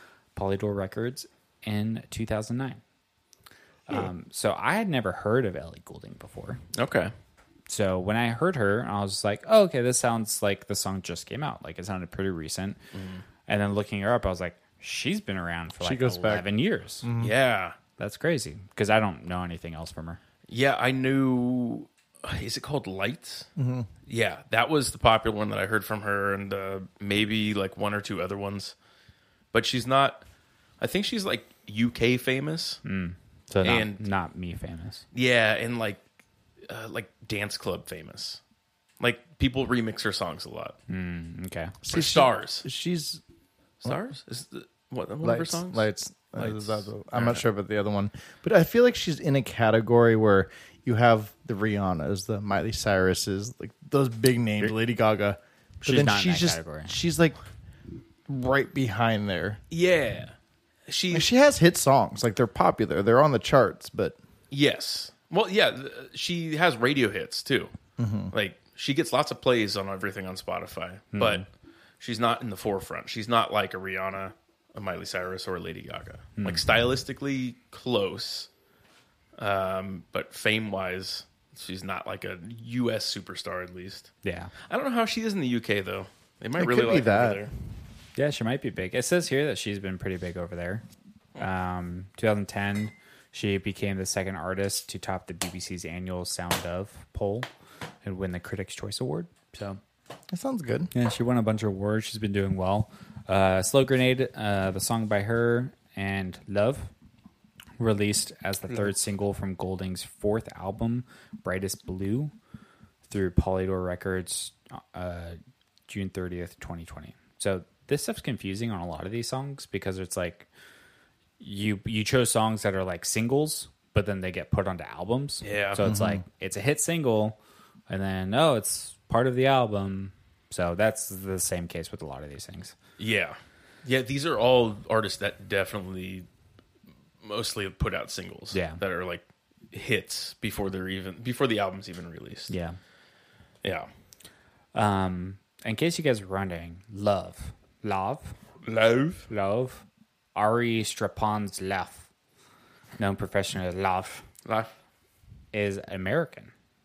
Polydor Records in 2009. Hmm. Um, so I had never heard of Ellie Goulding before. Okay. So when I heard her, I was like, oh, okay, this sounds like the song just came out. Like it sounded pretty recent. And then looking her up, I was like, she's been around for like Hmm. goes back- 11 years. Mm. Yeah. That's crazy because I don't know anything else from her. Yeah, I knew. uh, Is it called Lights? Mm-hmm. Yeah, that was the popular one that I heard from her, and uh, maybe like one or two other ones. But she's not. I think she's like UK famous. So not, And- not me famous. Yeah, and like uh, like dance club famous. Like people remix her songs a lot. Okay. Or stars, She's stars is the, what one of her lights. songs? Lights. Uh, Lights. that- I'm not sure about the other one, but I feel like she's in a category where you have the Rihannas, the Miley Cyruses, like those big names, Lady Gaga. But She's then not in she's that just category. she's like right behind there. Yeah, she Like, she has hit songs, like they're popular, they're on the charts, but Yes. Well, yeah, th- she has radio hits too. Mm-hmm. Like she gets lots of plays on everything on Spotify, but she's not in the forefront. She's not like a Rihanna, a Miley Cyrus, or a Lady Gaga. Like Mm-hmm. stylistically close, um, but fame wise, she's not like a U.S. superstar at least. Yeah. I don't know how she is in the U.K. though. They might It really could be like her over that. there. Yeah, she might be big. It says here that she's been pretty big over there. Um, 2010, she became the second artist to top the BBC's annual Sound of poll and win the Critics' Choice Award. So, it sounds good. yeah, she won a bunch of awards. She's been doing well. Uh, Slow Grenade, uh, the song by her, and Love, released as the third single from Golding's fourth album, Brightest Blue, through Polydor Records, uh, June 30th, 2020. So this stuff's confusing on a lot of these songs because it's like you you chose songs that are like singles, but then they get put onto albums. Yeah. So it's like it's a hit single, and then oh, it's part of the album. So that's the same case with a lot of these things. Yeah. Yeah, these are all artists that definitely mostly have put out singles. Yeah. That are like hits before they're even before the album's even released. Yeah. Yeah. Um, in case you guys were wondering, love, love. Love. Love. Ari Strapon's Love, known professionally as Love, Love. is American.